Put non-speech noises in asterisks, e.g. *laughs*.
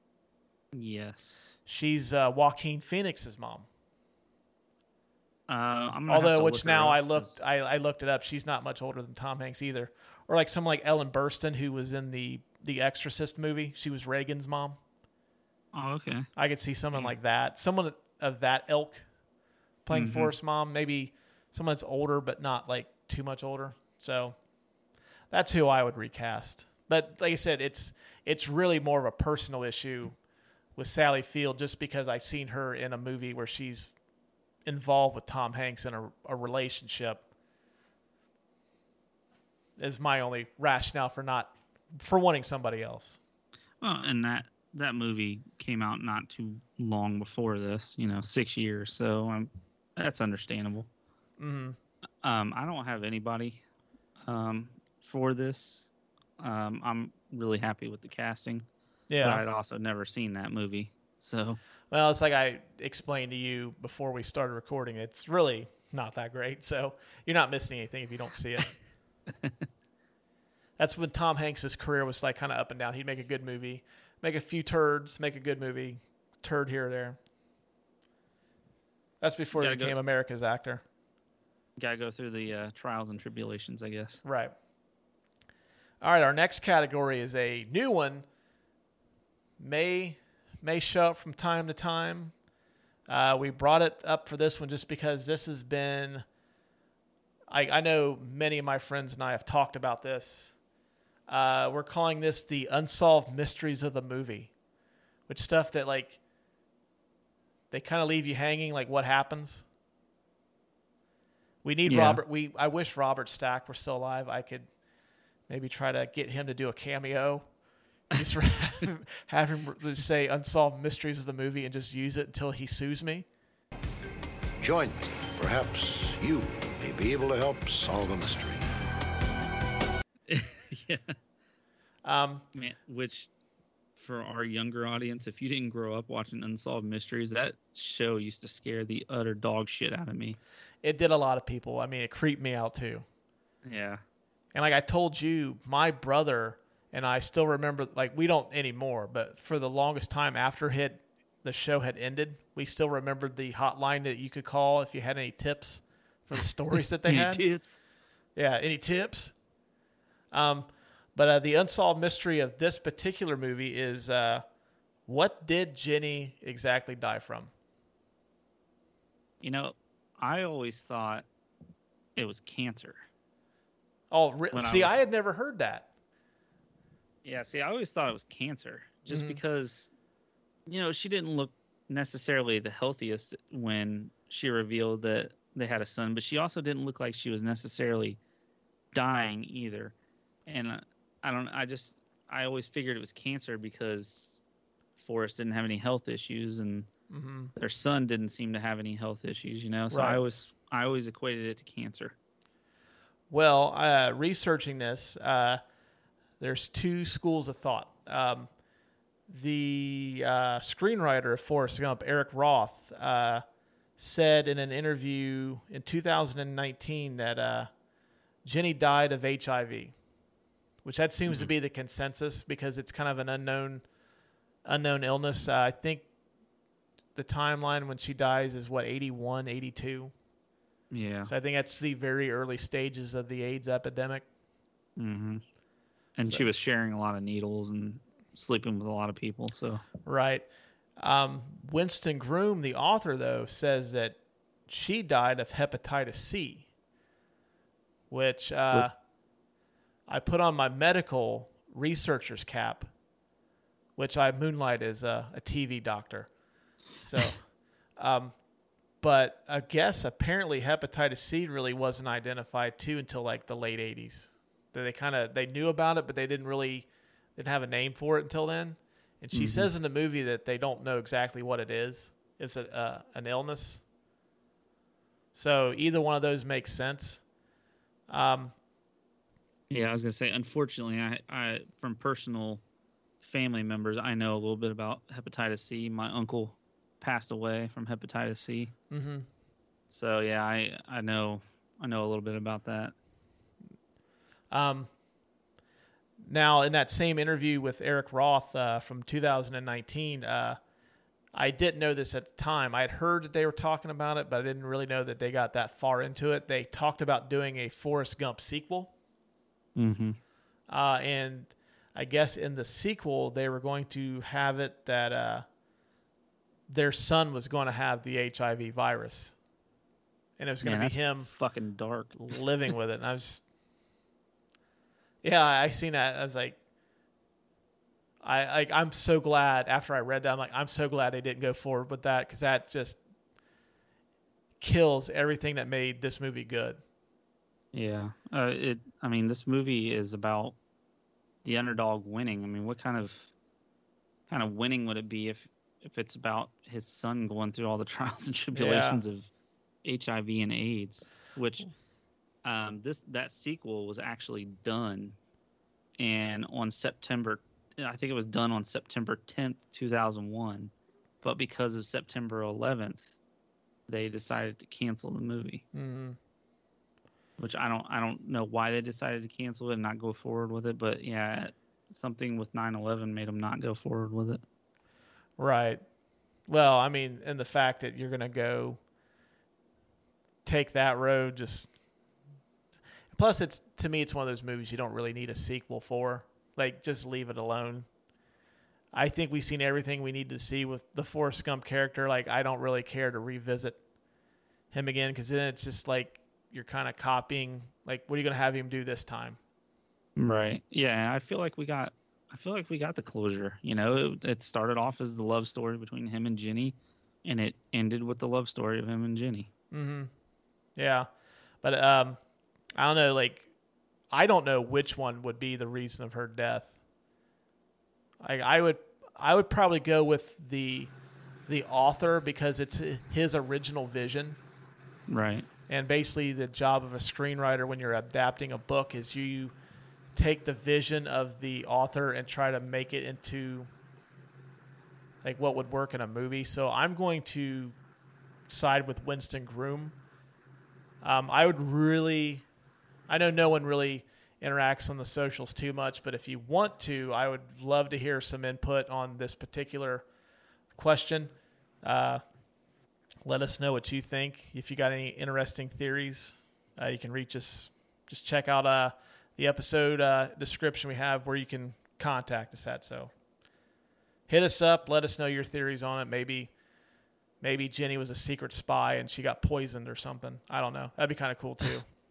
Yes. She's uh, Joaquin Phoenix's mom. Uh, I'm gonna have Although, which now I looked, I, I looked it up. She's not much older than Tom Hanks either. Or like someone like Ellen Burstyn, who was in the the Exorcist movie. She was Regan's mom. Oh, okay. I could see someone like that, someone of that ilk, playing Mhm. Forrest mom. Maybe someone that's older, but not like too much older. So that's who I would recast. But like I said, it's it's really more of a personal issue with Sally Field, just because I've seen her in a movie where she's involved with Tom Hanks in a, a relationship. Is my only rationale for not for wanting somebody else. Well, and that that movie came out not too long before this. You know, six years. So um, that's understandable. hmm Um, I don't have anybody um, for this. Um, I'm really happy with the casting. Yeah. But I'd also never seen that movie. So Well, it's like I explained to you before we started recording. It's really not that great. So you're not missing anything if you don't see it. *laughs* That's when Tom Hanks' career was like kind of up and down. He'd make a good movie, make a few turds, make a good movie, turd here or there. That's before he Gotta go- became America's actor. gotta go through the uh, trials and tribulations, I guess. Right. All right, our next category is a new one. May may show up from time to time. Uh, we brought it up for this one just because this has been. I, I know many of my friends and I have talked about this. Uh, we're calling this the unsolved mysteries of the movie, which stuff that like they kind of leave you hanging, like what happens. We need Yeah. Robert. We I wish Robert Stack were still alive. I could maybe try to get him to do a cameo. Just have, *laughs* have him just say unsolved mysteries of the movie and just use it until he sues me. Join me. Perhaps you may be able to help solve a mystery. *laughs* yeah. Um, Man, which for our younger audience, if you didn't grow up watching Unsolved Mysteries, that show used to scare the utter dog shit out of me. it did a lot of people. I mean, it creeped me out too. Yeah. And like I told you, my brother and I still remember. Like we don't anymore, but for the longest time after hit the show had ended, we still remembered the hotline that you could call if you had any tips for the stories that they *laughs* Any had. tips? Yeah, any tips? Um, but uh, the unsolved mystery of this particular movie is uh, what did Jenny exactly die from? You know, I always thought it was cancer. Oh, re- When I see, was- I had never heard that. Yeah, see, I always thought it was cancer just Mhm. because, you know, she didn't look necessarily the healthiest when she revealed that they had a son, but she also didn't look like she was necessarily dying either. And uh, I don't, I just, I always figured it was cancer because Forrest didn't have any health issues and hmm their son didn't seem to have any health issues, you know? So Right. I always, I always equated it to cancer. Well, uh, researching this, uh, there's two schools of thought. Um, the uh, screenwriter of Forrest Gump, Eric Roth, uh, said in an interview in 2019 that uh, Jenny died of HIV. Which that seems to be the consensus because it's kind of an unknown unknown illness. Uh, I think the timeline when she dies is what 81, 82. Yeah. So I think that's the very early stages of the AIDS epidemic. hmm And So- she was sharing a lot of needles and sleeping with a lot of people. So Right. Um, Winston Groom, the author, though, says that she died of hepatitis C, which uh, I put on my medical researcher's cap, which I moonlight as a, a TV doctor. So, *laughs* um, but I guess apparently hepatitis C really wasn't identified too until like the late '80s. That they kind of they knew about it, but they didn't really didn't have a name for it until then. And she says in the movie that they don't know exactly what it is. It's a, uh, an illness. So either one of those makes sense. Um, yeah, I was gonna say. Unfortunately, I, I from personal family members, I know a little bit about hepatitis C. My uncle passed away from hepatitis C. mhm. So yeah, I I know I know a little bit about that. Um, now, in that same interview with Eric Roth uh, from 2019, uh, I didn't know this at the time. I had heard that they were talking about it, but I didn't really know that they got that far into it. They talked about doing a Forrest Gump sequel. Mm-hmm. Uh, and I guess in the sequel, they were going to have it that uh, their son was going to have the HIV virus. And it was going to be him Fucking dark. *laughs* living with it. And I was, yeah, I seen that. I was like, I like, I'm so glad after I read that. I'm like, I'm so glad they didn't go forward with that because that just kills everything that made this movie good. Yeah. Uh, it. I mean, this movie is about the underdog winning. I mean, what kind of kind of winning would it be if if it's about his son going through all the *laughs* trials and tribulations of HIV and AIDS? Which um, this that sequel was actually done, and on September, I think it was done on September 10th, 2001, but because of September 11th, they decided to cancel the movie Mm-hmm. Which I don't I don't know why they decided to cancel it and not go forward with it, but yeah, something with 9/11 made them not go forward with it. Right. Well, I mean, and the fact that you're going to go take that road just plus it's to me it's one of those movies you don't really need a sequel for. Like just leave it alone. I think we've seen everything we need to see with the Forrest Gump character. Like I don't really care to revisit him again cuz then it's just like you're kind of copying like what are you going to have him do this time? Right. Yeah, I feel like we got I feel like we got the closure. You know, it, it started off as the love story between him and Jenny, and it ended with the love story of him and Jenny. Mm-hmm. Yeah, but um, I don't know. Like, I don't know which one would be the reason of her death. I I would I would probably go with the the author because it's his original vision, Right. And basically the job of a screenwriter when you're adapting a book is you take the vision of the author and try to make it into like what would work in a movie. So I'm going to side with Winston Groom. Um, I would really, I know no one really interacts on the socials too much, but if you want to, I would love to hear some input on this particular question. Uh, let us know what you think. If you got any interesting theories, uh, you can reach us. Just check out uh, the episode uh, description we have where you can contact us at. So hit us up. Let us know your theories on it. Maybe maybe Jenny was a secret spy and she got poisoned or something. I don't know. That'd be kind of cool too.